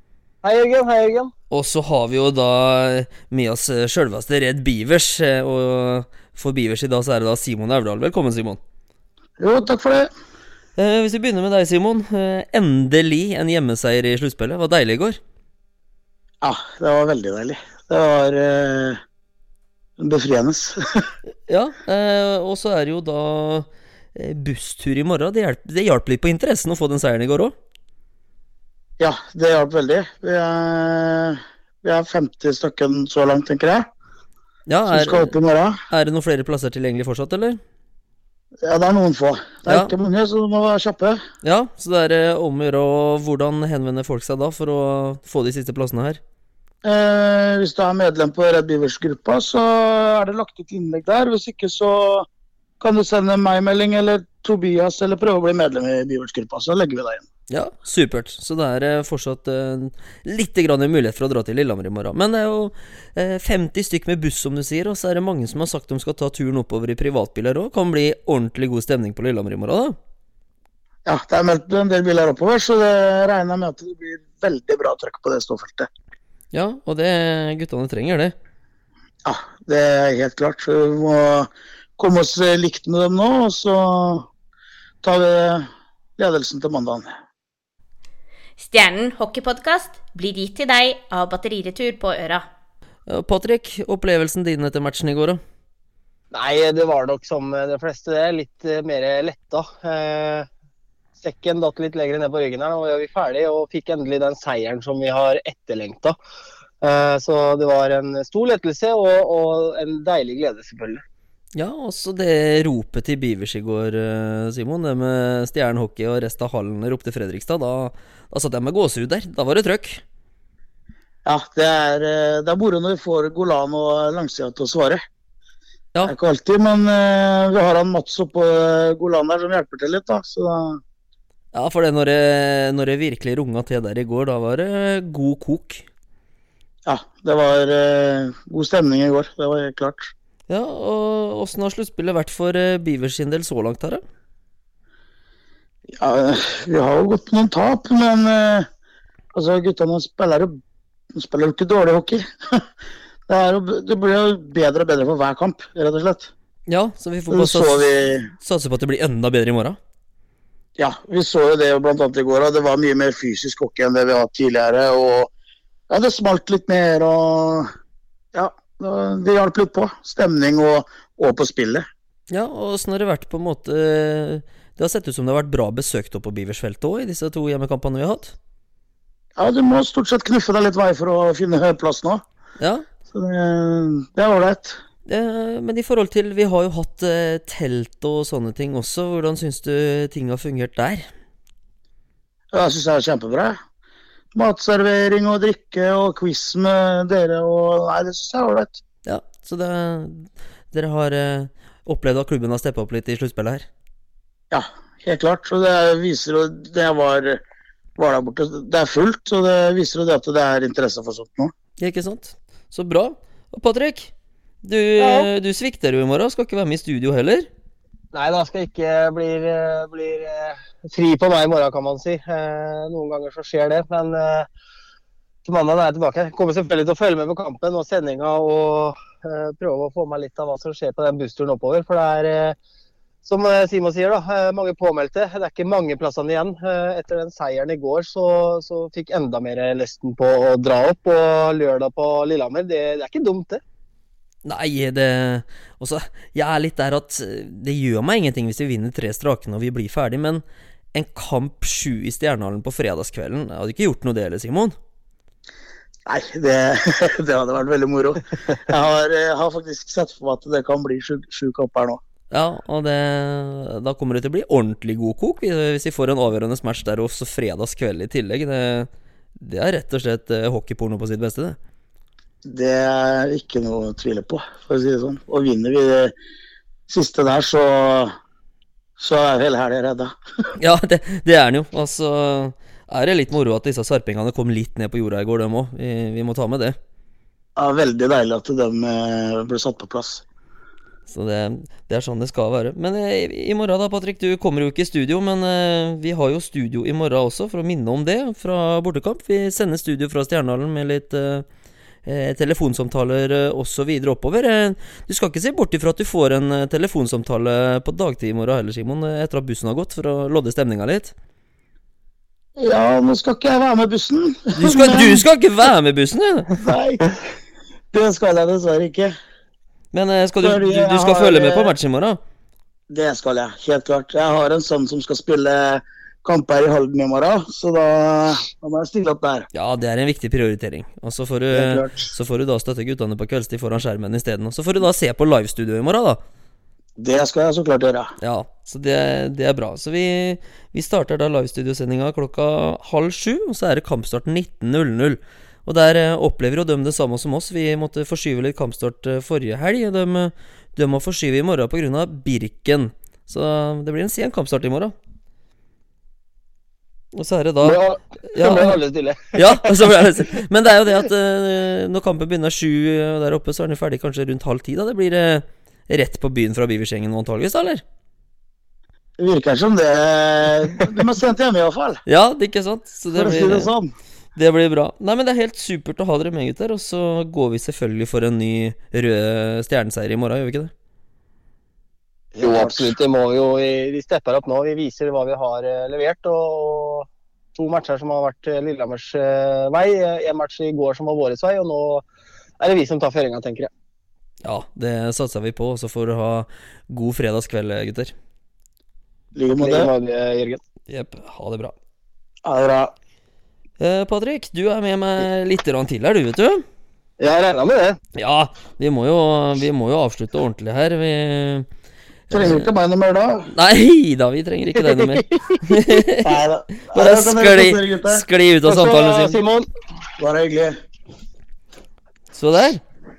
Hei, Jørgen. Hei, Jørgen. Og så har vi jo da med oss sjølveste Redd Bivers. Og for Bivers i dag så er det da Simon Aurdal. Velkommen, Simon. Jo, takk for det. Eh, hvis vi begynner med deg, Simon. Eh, endelig en hjemmeseier i sluttspillet. Var deilig i går. Ja, det var veldig deilig. Det var eh, befriende. ja, eh, og så er det jo da eh, busstur i morgen. Det hjalp, det hjalp litt på interessen å få den seieren i går òg? Ja, det hjalp veldig. Vi er, vi er 50 stykker så langt, tenker jeg. Ja, som er, skal opp i morgen. er det noen flere plasser tilgjengelig fortsatt, eller? Ja, det er noen få. Det er Ja. ikke mange, så du må være kjappe. Ja, så det er eh, om å gjøre. Hvordan henvender folk seg da for å få de siste plassene her? Eh, hvis du er medlem på Red Beavers-gruppa, så er det lagt ut innlegg der. Hvis ikke, så kan du sende meg melding eller Tobias, eller prøve å bli medlem i Beavers-gruppa. Så legger vi deg inn. Ja, supert. Så det er eh, fortsatt eh, litt grann mulighet for å dra til Lillehammer i morgen. Men det er jo eh, 50 stykk med buss, som du sier, og så er det mange som har sagt de skal ta turen oppover i privatbiler òg. Kan bli ordentlig god stemning på Lillehammer i morgen, da. Ja, det er meldt en del biler oppover, så det regner jeg med at det blir veldig bra trøkk på det ståfeltet. Ja, og det guttene trenger, det. Ja, det er helt klart. Så vi må komme oss likt med dem nå, og så tar vi ledelsen til mandagen. Stjernen hockeypodkast blir gitt til deg av Batteriretur på Øra. Patrick, opplevelsen din etter matchen i går, da? Nei, det var nok som de fleste det. Litt eh, mer letta. Eh, sekken datt litt lenger ned på ryggen her. Nå var vi ferdig og fikk endelig den seieren som vi har etterlengta. Eh, så det var en stor lettelse og, og en deilig glede, selvfølgelig. Ja, også det ropet til Bivers i går, eh, Simon. Det med stjernehockey og resten av hallen ropte Fredrikstad. Da, da satt jeg med gåsehud der. Da var det trøkk. Ja, det er, eh, det er moro når vi får Golan og langsida til å svare. Ja. Det er ikke alltid, men vi har han Mats oppå Golan der som hjelper til litt, da. Så Ja, for det når det, når det virkelig runga til der i går, da var det god kok. ja, det var eh, god stemning i går. Det var helt klart. Ja, og åssen har sluttspillet vært for eh, Bivers sin del så langt her, da? Ja, vi har jo gått på noen tap, men eh, altså, guttene spiller jo spiller jo ikke dårlig hockey. Det, er jo, det blir jo bedre og bedre for hver kamp, rett og slett. Ja, så vi får bare så sats, vi, satse på at det blir enda bedre i morgen. Ja, vi så jo det annet i går, det var mye mer fysisk hockey enn det vi har hatt tidligere. og ja, Det smalt litt mer, og ja, det hjalp litt på. Stemning og, og på spillet. Ja, og åssen har det vært på en måte Det har sett ut som det har vært bra besøkt opp på Biversfeltet òg, i disse to hjemmekampene vi har hatt. Ja, Du må stort sett knuffe deg litt vei for å finne plass nå. Ja, Så det, det er ålreit. Eh, men i forhold til Vi har jo hatt eh, telt og sånne ting også. Hvordan syns du ting har fungert der? Ja, Jeg syns det er kjempebra. Matservering og drikke og quiz med dere og Nei, det syns jeg er ålreit. Ja, så det, dere har eh, opplevd at klubben har steppa opp litt i sluttspillet her? Ja, helt klart. Og det viser jo Det var, var der borte, det er fullt, og det viser jo det at det er interesse for sånt nå. Ikke sant? Så bra. Og Patrick, du, Ja. du svikter jo i morgen. Skal ikke være med i studio heller. Nei, da skal jeg ikke bli, bli eh, fri på meg i morgen, kan man si. Eh, Noen ganger så skjer det, men eh, til mandag er jeg tilbake. Jeg kommer selvfølgelig til å følge med på kampen og sendinga og eh, prøve å få med litt av hva som skjer på den bussturen oppover. For det er, eh, som eh, Simon sier, da, eh, mange påmeldte. Det er ikke mange plassene igjen. Eh, Etter den seieren i går så, så fikk enda mer lysten på å dra opp. Og lørdag på Lillehammer, det, det er ikke dumt, det. Nei, det også, Jeg er litt der at eh, det gjør meg ingenting hvis vi vinner tre strake når vi blir ferdig, men en kamp sju i Stjernehallen på fredagskvelden jeg Hadde ikke gjort noe det heller, Simon? Nei, det, det hadde vært veldig moro. Jeg har, jeg har faktisk sett for meg at det kan bli sju sju kamper nå. Ja, og det, da kommer det til å bli ordentlig god kok hvis vi får en avgjørende match der også fredagskveld i tillegg. Det, det er rett og slett eh, hockeyporno på sitt beste, det. Det er ikke noe å tvile på, for å si det sånn. Og vinner vi det siste der, så, så er hele helga redda. Ja, det, det er den jo. Og så er det litt moro at disse sarpingene kom litt ned på jorda i går, dem òg. Vi, vi må ta med det. Ja, veldig deilig at de eh, ble satt på plass. Så det, det er sånn det skal være. Men i, i morgen da, Patrick, du kommer jo ikke i studio, men uh, vi har jo studio i morgen også, for å minne om det, fra bortekamp. Vi sender studio fra Stjernehallen med litt eh, eh telefonsamtaler eh, osv. oppover. Eh, du skal ikke se bort ifra at du får en eh, telefonsamtale på dagtid i morgen heller, Simon, eh, etter at bussen har gått, for å lodde stemninga litt. Ja, nå skal ikke jeg være med bussen. Du skal, du skal ikke være med bussen, du! Nei, det skal jeg dessverre ikke. Men eh, skal du, du, du skal har, følge med på matchen i morgen? Det skal jeg, helt klart. Jeg har en sønn som skal spille kamper i Halden i morgen, så da, da må jeg stille opp der. Ja, det er en viktig prioritering. Og så får du, så får du da støtte guttene på kveldstid foran skjermen isteden. Og så får du da se på livestudio i morgen, da. Det skal jeg så klart gjøre. Ja, så det, det er bra. Så vi, vi starter da livestudiosendinga klokka halv sju, og så er det kampstart 19.00. Og der eh, opplever jo de det samme som oss. Vi måtte forskyve litt kampstart eh, forrige helg. De, de må forskyve i morgen pga. Birken. Så det blir en sen kampstart i morgen. Og så er det da Ja, Ja, så ble alle stille. ja, men det er jo det at uh, når kampen begynner sju eh, der oppe, så er den ferdig kanskje rundt halv ti. da Det blir uh, rett på byen fra Biversengen antageligvis, da, eller? Det virker som det De er sendt hjemme iallfall, Ja, det er ikke sant? Så det blir, det sånn. det blir bra. Nei, men det er helt supert å ha dere med, gutter. Og så går vi selvfølgelig for en ny rød stjerneseier i morgen, gjør vi ikke det? Jo, absolutt. Det må vi jo. Vi stepper opp nå. Vi viser hva vi har levert. Og to matcher som har vært eh, Lillehammers eh, vei. En match i går som var vår vei, og nå er det vi som tar føringa, tenker jeg. Ja, det satser vi på. Så får du ha god fredagskveld, gutter. Like måte. Jørgen. Jepp. Ha det bra. Ha det bra. Eh, Patrick, du er med meg litt til her, du, vet du. Jeg regna med det. Ja, vi må jo, vi må jo avslutte ordentlig her. Vi Trenger ikke meg noe mer da. Nei da, vi trenger ikke deg noe mer. Nei da. Bare skli, skli ut av samtalen, ha, Simon. Simon. Bare hyggelig. Så der.